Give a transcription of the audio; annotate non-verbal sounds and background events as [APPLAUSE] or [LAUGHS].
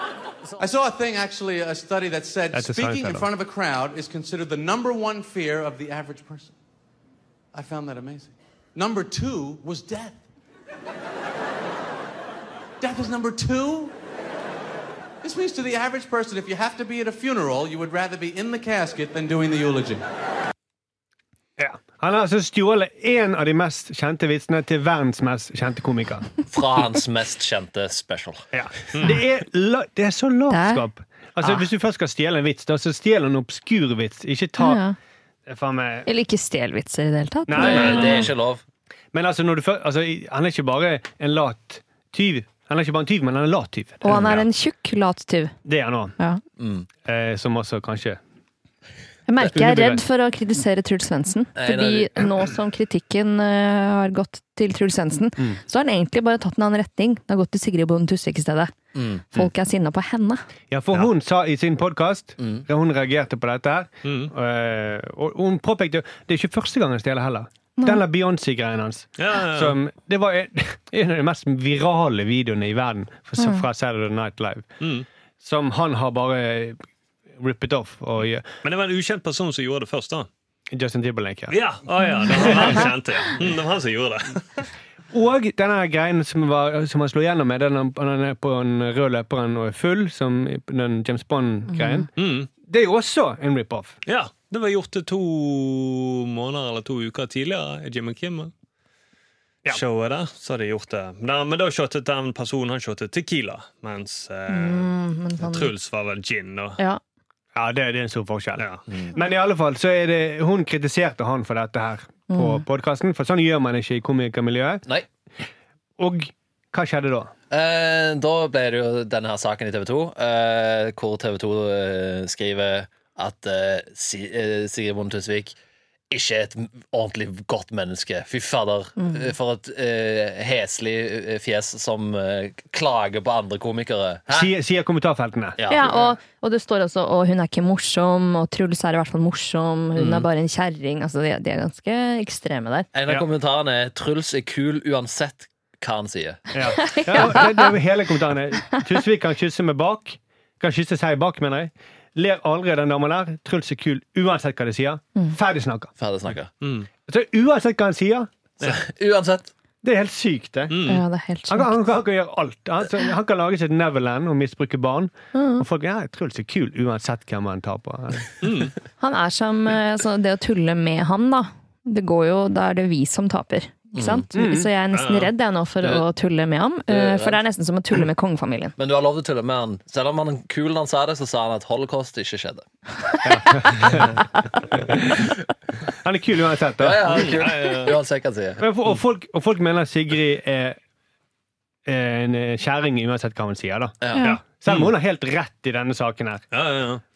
I saw a thing, actually, a study that said That's a speaking in Seinfeld. front of a crowd is considered the number one fear of the average person. I found that amazing. Number two was death. death is number two? This means to the average person, if you have to be at a funeral, you would rather be in the casket than doing the eulogy. Ja. Han har altså stjålet én av de mest kjente vitsene til verdens mest kjente komiker. Fra hans mest kjente special. Ja. Det, er la, det er så Ah. latskap. Altså, Hvis du først skal stjele en vits, da, så stjel en obskur vits. Ikke ta Ja. er faen meg Eller ikke stelvitser i det hele tatt. Nei, Nei, nei, det er ikke lov. Men altså, når du, fø- altså, i- han er ikke bare en lat tyv. Han er ikke bare en tyv, men han er en lat tyv. Og han er Ja, en tjukk, lat tyv. Det er han òg. Ja. Eh, som også kanskje Jeg merker jeg er Underbevegelig. redd for å kritisere Truls Svendsen. Nei, Fordi nei, nå som kritikken eh, har gått til Truls Svendsen, så har han egentlig bare tatt en annen retning. Det har gått til Sigrid Bonde Tusvik i stedet. Folk er sinna på henne. Ja, Mm. for hun sa i sin podkast Hun reagerte på dette her. eh, og hun påpekte Det er ikke første gang han stjeler heller. Den der Beyoncé-greien hans. Ja, ja, ja. Som, det var en, [LAUGHS] en av de mest virale videoene i verden fra, fra Saturday Night Live. Som han har bare rippet off. Og, gjør- Men det var en ukjent person som gjorde det først, da. Justin Timberlake. Ja. Ja, å ja, det var han kjente. ja. Mm, det var han som gjorde det. Og denne her greien som, var, som han slo gjennom med, den han- han er på den røde løperen og er full, som i den James Bond-greien, Mm. det er jo også en rip-off. Ja, Det var gjort det to måneder eller to uker tidligere. i Jimmy Kimmel. Showet der, så hadde de gjort det. Men da- men da shottet den personen han shottet Tequila, mens eh, Men sånn- Truls var vel gin. da. ja. Ja, det, det er en stor forskjell. Mm. Ja. Men i alle fall så er det Hun kritiserte han for dette her på podkasten, for sånn gjør man ikke i komikermiljøet. Nei. Og hva skjedde da? Eh, da ble det jo denne her saken i TV 2, eh, hvor TV 2 eh, skriver at eh, si, eh, Sigrid Bonde Tusvik ikke er et m- ordentlig godt menneske. Fy fader, eh, for et eh, heslig eh, fjes som eh, klager på andre komikere. Hæ? Sier, sier kommentarfeltene. Ja. Ja, og, og det står også Og hun er ikke morsom, og Truls er i hvert fall morsom. Hun er bare en kjerring. Altså, de, de er ganske ekstreme der. En av Ja. kommentarene er 'Truls er kul uansett hva han sier'. Ja. Ja, det, det er hele kommentaren. Tusvik kan kysse med bak. Kan kysse seg bak, mener jeg. Ler aldri av den damen der. Truls er kul uansett hva de sier. Ferdig snakka. Ferdig snakka. Så uansett hva han sier, Uansett. det er helt sykt, det. Mm. Ja, det er helt Han sjukt. kan, han, kan, han kan gjøre alt. Han, så, han kan lage sitt Neverland og misbruke barn. Og folk ja, Truls er kul uansett hvem han tar på. Han er som eh, så Det å tulle med han, da. Det går jo, Da er det vi som taper. Ikke sant? Mm. Så jeg er nesten redd jeg nå for Du- å tulle med ham. eh, For det er nesten som å tulle med kongefamilien. Men du har lov til å tulle med han. Selv om han er kul når han sa det, så sa han at holocaust ikke skjedde. Han er kul uansett. Da. Ja, ja, han er kul. Uansett hva han sier. Men, for- og, folk, og folk mener Sigrid er en eh, kjerring uansett hva hun sier, da. Ja. Mm. Ja. Selv om hun har helt rett i denne saken her. Ja, ja, ja.